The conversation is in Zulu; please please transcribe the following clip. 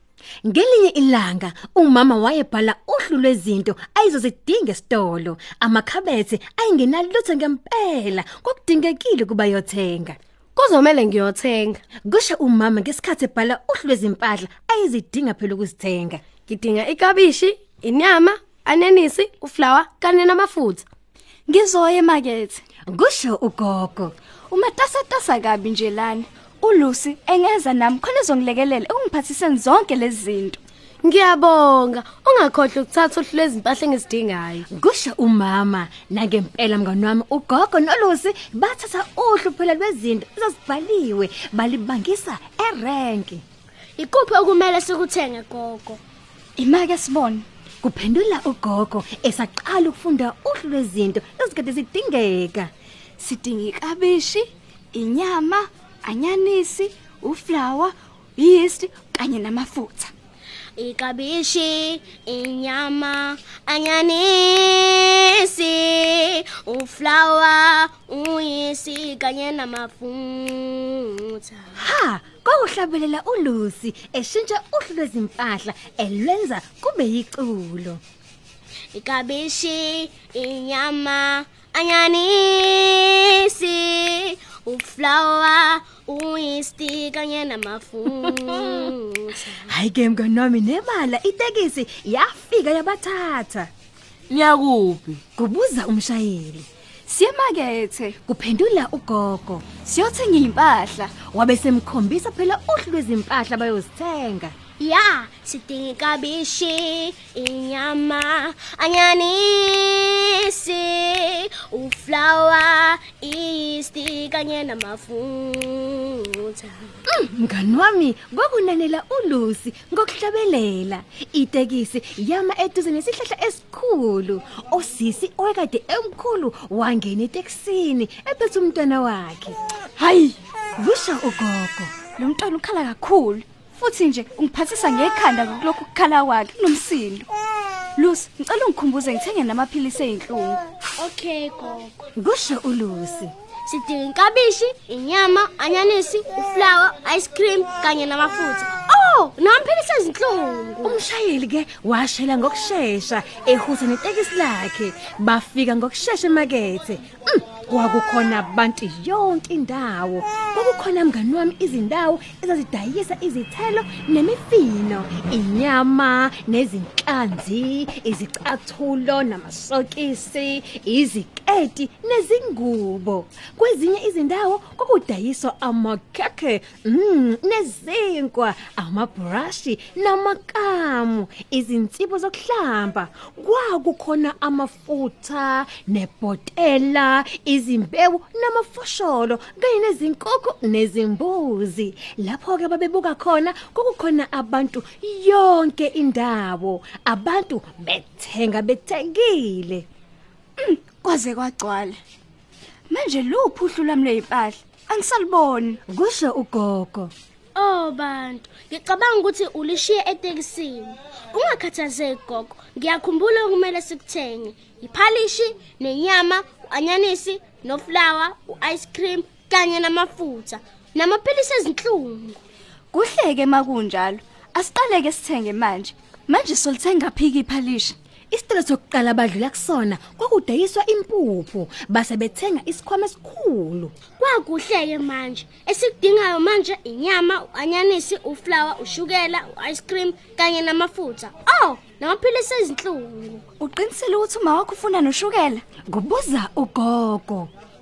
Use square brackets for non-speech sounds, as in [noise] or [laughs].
Ngelinye ilanga umama wayebhala uhlu lwezinto ayizozidinga esitolo amakhabethe ayingenalutho ngempela kokudingekile kuba yothenga Kuzomela ngiyothenga. kusho umama ngesikhathi ebhala uhlu lwezimpahla ayizidinga phela ukuzithenga Ngidinga ikabishi, inyama, anenisi, uflower kanye namafutha. Ngizoya emakethe. kusho ugogo Umatasatasa kabi nje lana. uLucy engeza nami khona ezongilekelela ukungiphathiseni zonke lezi zinto. Ngiyabonga. Ungakhohle ukuthatha uhlu lwezimpahla engizidingayo. kusho umama nangempela mngani wami ugogo nolusi bathatha uhlu phela lwezinto ezazibhaliwe balibangisa erenki Ikuphi okumele sikuthenge gogo? Imake sibone. kuphendula ugogo esaqala ukufunda uhlu lwezinto ezikade zidingeka Sidinga ikabishi, inyama, anyanisi, uflower, yeast kanye namafutha. Ikabishi, inyama, anyanisi, uflower, uyisi kanye namafutha. ha kwakuhlabelela ulusi eshintsha uhlu lwezimpahla elwenza kube yiculo Ikabishi, inyama, anyanisi, uflower, uyisti kanye namafutha. [laughs] hayi ke mngani wami nebala itekisi yafika yabathatha Niyakuphi? kubuza umshayeli Siyemakethe, kuphendula ugogo siyothenga impahla. wabe semkhombisa phela uhlu lwezimpahla bayozithenga Ya, sidinga ikabishi, inyama, anyanisi, uflower, iyisti kanye namafutha. mngani wami kwakunanela ulusi ngokuhlabelela. Itekisi yama eduze nesihlahla esikhulu. Osisi oyekade emkhulu wangena etekisini ephethe umntwana wakhe. Hayi, kusho ugogo. Lo mntwana ukhala kakhulu. Futhi nje ungiphathisa ngekhanda ngokulokhu ukukhala kwakhe kunomsindo. Lucy, ngicela ungikhumbuze ngithenge namaphilisi einhlungu. Okay gogo. kusho ulusi Sidinga ikabishi, inyama, anyanisi, uflower, ice cream kanye namafutha. Oh, namaphilisi ezinhlungu. umshayeli ke washela ngokusheshsha ehuza netekisi lakhe bafika ngokusheshsha emakethe Mm, kwakukhona abantu yonke indawo. Kwakukhona mngani wami izindawo ezazidayisa izithelo nemifino inyama nezinhlanzi izicathulo namasokisi iziketi nezingubo. Kwezinye izindawo kwakudayiswa amakhekhe mm, nezinkwa amabrushi namakamu izinsibo zokuhlamba. Kwakukhona amafutha nebhotela izimbewu namafosholo kanye nezinkukhu nezimbuzi. Lapho ke babebuka khona kokukhona abantu yonke indawo. Abantu bethenga bethengile. Kwaze kwagcwala. Manje luphi uhlu lami lezimpahla? Angisaliboni. kusho ugogo Oh bantu, ngicabanga ukuthi ulishiye etekisini. Ungakhathazeki gogo, ngiyakhumbula kumele sikuthenge. Iphalishi, nenyama, uanyanisi, noflower, uice cream kanye namafutha. Namaphilisi ezinhlungu. Kuhleke makunjalo. Asiqaleke sithenge manje. Manje solithenga phiki iphalishi. Isitolo sokuqala badlula kusona kwakudayiswa impuphu base bethenga isikhwama esikhulu. Kwakuhleke manje. Esikudingayo manje inyama, uanyanisi, uflower, ushukela, uice cream kanye namafutha. Oh, namaphilisi ezinhlungu. Uqinisile ukuthi uma wakho ufuna noshukela? Kubuza ugogo.